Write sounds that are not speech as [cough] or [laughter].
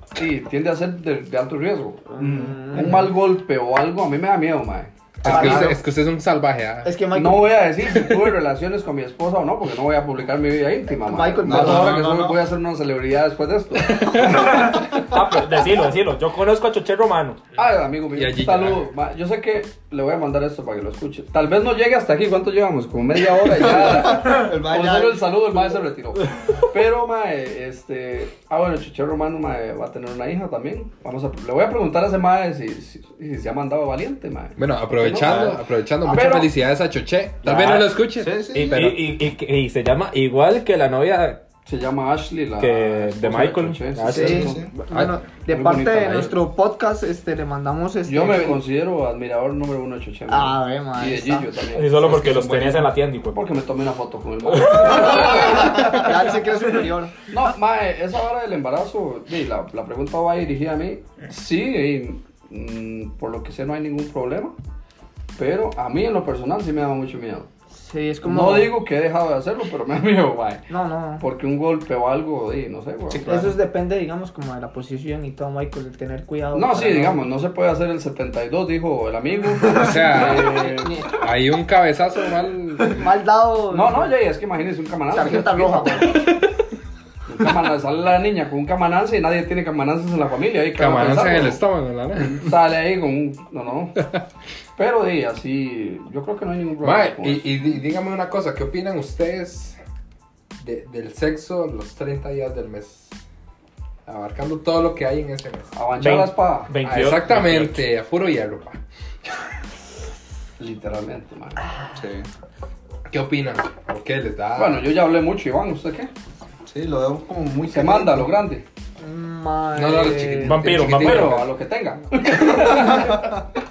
Mm. y tiende a ser de, de alto riesgo. Un mal golpe o algo, a mí me da miedo, mae. Es que, Claro. usted, es que usted es un salvaje. ¿ah? Es que Michael. No voy a decir si tuve relaciones con mi esposa o no, porque no voy a publicar mi vida íntima. ma. Michael, no, por no, favor. No, porque eso no, no. voy a ser una celebridad después de esto. Ah, pero decilo, decilo. Yo conozco a Choche Romano. Ah, amigo mío, Y allí saludo. Ma, Yo sé que le voy a mandar esto para que lo escuche. Tal vez no llegue hasta aquí. ¿Cuánto llevamos? Como media hora y ya. El Con vaya- solo el saludo, el maestro se retiró. Pero, mae, este. Ah, bueno, Chichero Romano mae, va a tener una hija también. Vamos a, le voy a preguntar a ese mae si, si, si se ha mandado valiente, mae. Bueno, aprovechando, No, mae. aprovechando, Ah, muchas pero- felicidades a Choché. Tal vez Ah, no lo escuche. sí, sí. Y, pero- y- y- y- y se llama igual que la novia. Se llama Ashley, la. Que- esposa de Michael. Choché, sí, Ashley. ah, sí, Ah, Sí, sí. Bueno, de muy parte bonita, de mae. nuestro podcast, este, le mandamos este. Yo me considero admirador número uno de Choché. mae. Ah, ve, mae, Y de está. Gillo también. Y solo porque los tenías en la tienda y pues. Porque me tomé una foto con él. [laughs] Ya se cree superior. No, mae, esa hora del embarazo, di, la, la pregunta va dirigida a mí. Sí, y, mm, por lo que sé no hay ningún problema, pero a mí en lo personal sí me da mucho miedo. Sí, es como. No digo que he dejado de hacerlo, pero me da [laughs] miedo, mae. No, no. Porque un golpe o algo, di, no sé, güey. Eso es- depende, digamos, como de la posición y todo, Michael, de tener cuidado. No, para sí, digamos, no se puede hacer el 72, dijo el amigo. [laughs] O sea, Eh, hay un cabezazo mal. Mal dado. no, no, ya, es que imagínense un camarada. Tarjeta roja, güey. Un camanazo, sale la niña con un camanance y nadie tiene camanances en la familia. ahí, ¿qué va a Camarón pensar, en el no? estómago, la neta. Sale ahí con un. [laughs] No, no. Pero di, así. Yo creo que no hay ningún problema. Mae, con y, eso. y dí- dígame una cosa, ¿qué opinan ustedes de- del sexo los 30 días del mes? Abarcando todo lo que hay en ese mes. Avanchar la espada. 28, Ah, exactamente, a puro hierro, pa. Literalmente, man. Ah. Sí. ¿Qué opinan? ¿O qué les da? Bueno, yo ya hablé mucho, Iván. ¿Usted qué? Sí, lo veo como muy Se manda a lo grande. Mae. no, no, los chiquititos. Vampiro, chiquititos. Pero a lo que [laughs] tenga.